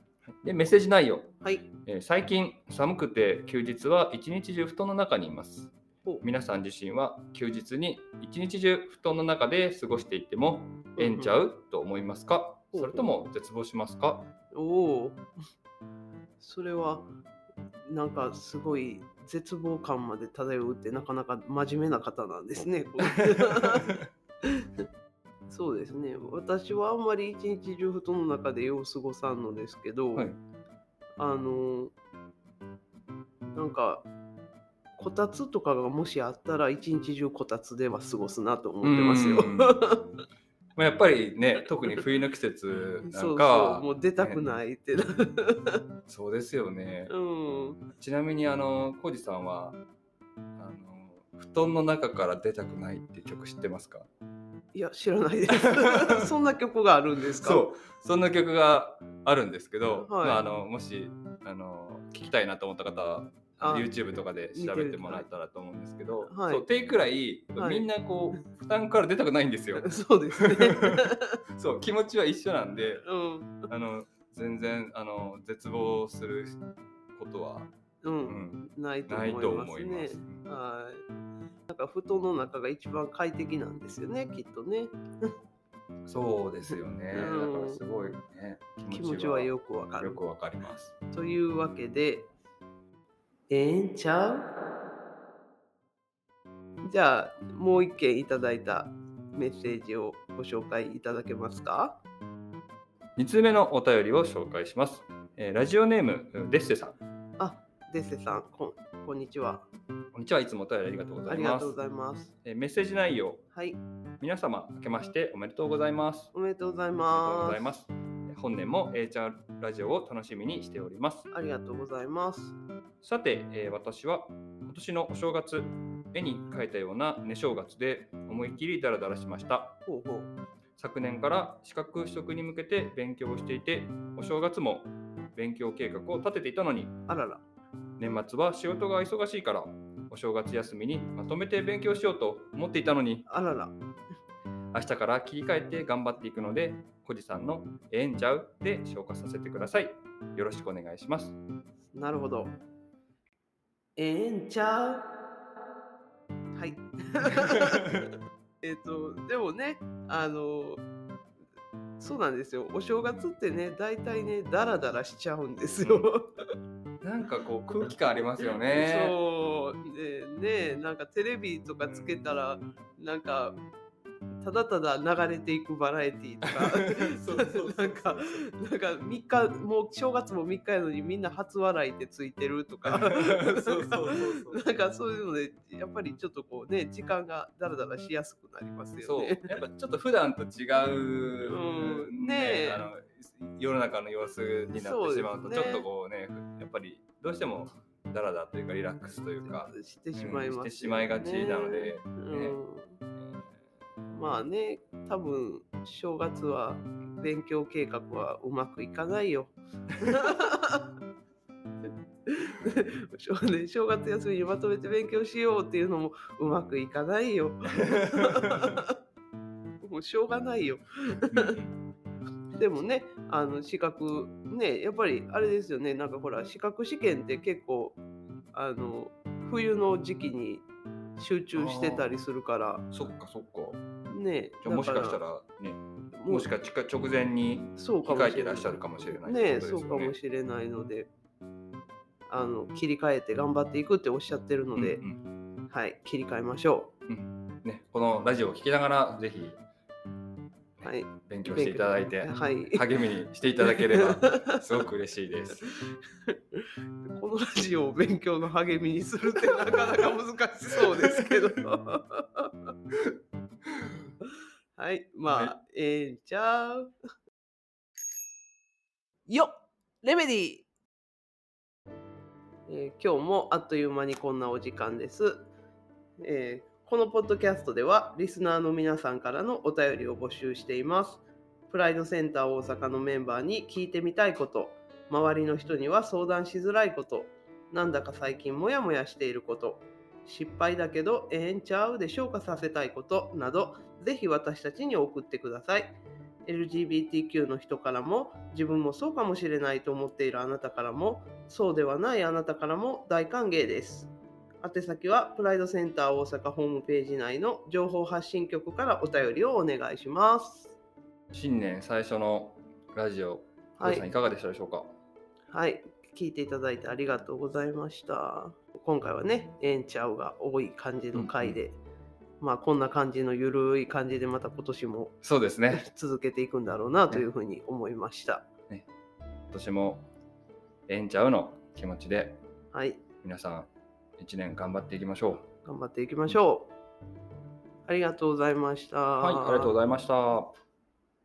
で、メッセージ内容、はい。えー最近寒くて休日は一日中布団の中にいますお皆さん自身は休日に一日中布団の中で過ごしていてもうんえんちゃうと思いますかほうそれとも絶望しま すかおおー。それは、なんかすごい絶望感まで漂うって、なかなか真面目な方なんです ね。こうそうですね。私はあんまり一日中布団の中でよう過ごさんのですけど、はいあの、なんか、こたつとかがもしあったら一日中こたつでは過ごすなと思ってますよ。うんまあやっぱりね特に冬の季節な そんうかそうもう出たくねないってな、 そうですよねうん、ちなみにあの浩二さんはあの布団の中から出たくないって曲知ってますかいや知らないです そんな曲があるんですかそうそんな曲があるんですけど、はいまあ、あのもしあの聞きたいなと思った方はあ YouTube とかで調べてもらえたらと思うんですけど、はいそう手くらい、はいみんなこう負担から出たくない んですよそうです ねそう気持ちは一緒なんでうんあの全然あの絶望することは、う、うんん、ないとない思といま思すいまねす。はいなんか布団の中が一番快適なんですよねきっとねそうですよね。うんだからすごいね気持ちはよくわかよるくわかります。というわけでええんちゃうじゃあもう一件いただいたメッセージをご紹介いただけますか2通目のお便りを紹介します。えーラジオネームデッセさん。あデッセさんこんこんにちはこんにちは。いつもお便りありがとうござあいりがますとう。ございますえーメッセージ内容。はい皆様明けましておめでとうございます。おめでとうございおめでとうまごすざいます。えー本年も HR ラジオを楽しみにしております。ありがとうございますさて、えー私は今年のお正月絵に描いたような寝正月で思いっきりダラダラしました。ほうほう昨年から資格取得に向けて勉強をしていてお正月も勉強計画を立てていたのにあらら年末は仕事が忙しいからお正月休みにまとめて勉強しようと思っていたのにあらら明日から切り替えて頑張っていくので小路さんの「ええんちゃう?」で消化させてくださいよろしくお願いしますなるほど。ええんちゃう はい。えっと、でもね、あの、そうなんですよ。お正月ってね、大体ね、ダラダラしちゃうんですよ。なんかこう空気感ありますよねそう。で、ね、なんかテレビとかつけたら、なんか、ただただ流れていくバラエティーとか そうそうそうそうなんかなんか3日もう正月も3日やのにみんな初笑いってついてると かそうそうそうそう なんかそういうのでやっぱりちょっとこうね時間がだらだらしやすくなりますよそうね。やっぱちょっと普段と違う、うんねえあの世の中の様子になってしまうそうとですちょねっとこうねやっぱりどうしてもダラダラというかリラックスというか、 してしまいますよね、うんしてしまいがちなのでうんえまあね多分正月は勉強計画はうまくいかないよ。 そうね正月休みにまとめて勉強しようっていうのもうまくいかないよ。もうしょうがないよ。でもね、あの資格ね、やっぱりあれですよね。なんかほら資格試験って結構あの冬の時期に集中してたりするからーそっかそっかね。じゃあもしかしだたからねもうもしか近直前にそうかも控えしてれいならいっしゃるかもしれないねってことそでうすよかもしれないので、あの切り替えて頑張っていくっておっしゃってるので、うんうんはい切り替えましょね、このラジオを聞きながらぜひう。はい、勉強していただいてはい、励みにしていただけ ればすごく嬉しいです。このラジオを勉強の励みにするってなかなか難しそうですけど。 はい、まあ、はええんちゃう。よっレメディーえー今日もあっという間にこんなお時間です、えーこのポッドキャストではリスナーの皆さんからのお便りを募集しています。プライドセンター大阪のメンバーに聞いてみたいこと、周りの人には相談しづらいこと、なんだか最近モヤモヤしていること、失敗だけどええんちゃうで消化させたいことなど、ぜひ私たちに送ってください。LGBTQ の人からも、自分もそうかもしれないと思っているあなたからも、そうではないあなたからも大歓迎です。宛先はプライドセンター大阪ホームページ内の情報発信局からお便りをお願いします。新年最初のラジオ、は皆さんいい、かがでしたでしょうかはい、聞いていただいてありがとうございました。今回はね、ええんちゃうが多い感じの回で、まあこんな感じのゆるい感じでまた今年もそうですね。続けていくんだろうなというふうに思いました。今年もええんちゃうの気持ちではい、皆さん1年頑張っていきましょ頑張っていきましょう。ありがとうございました。う。はい、ありがとうございました。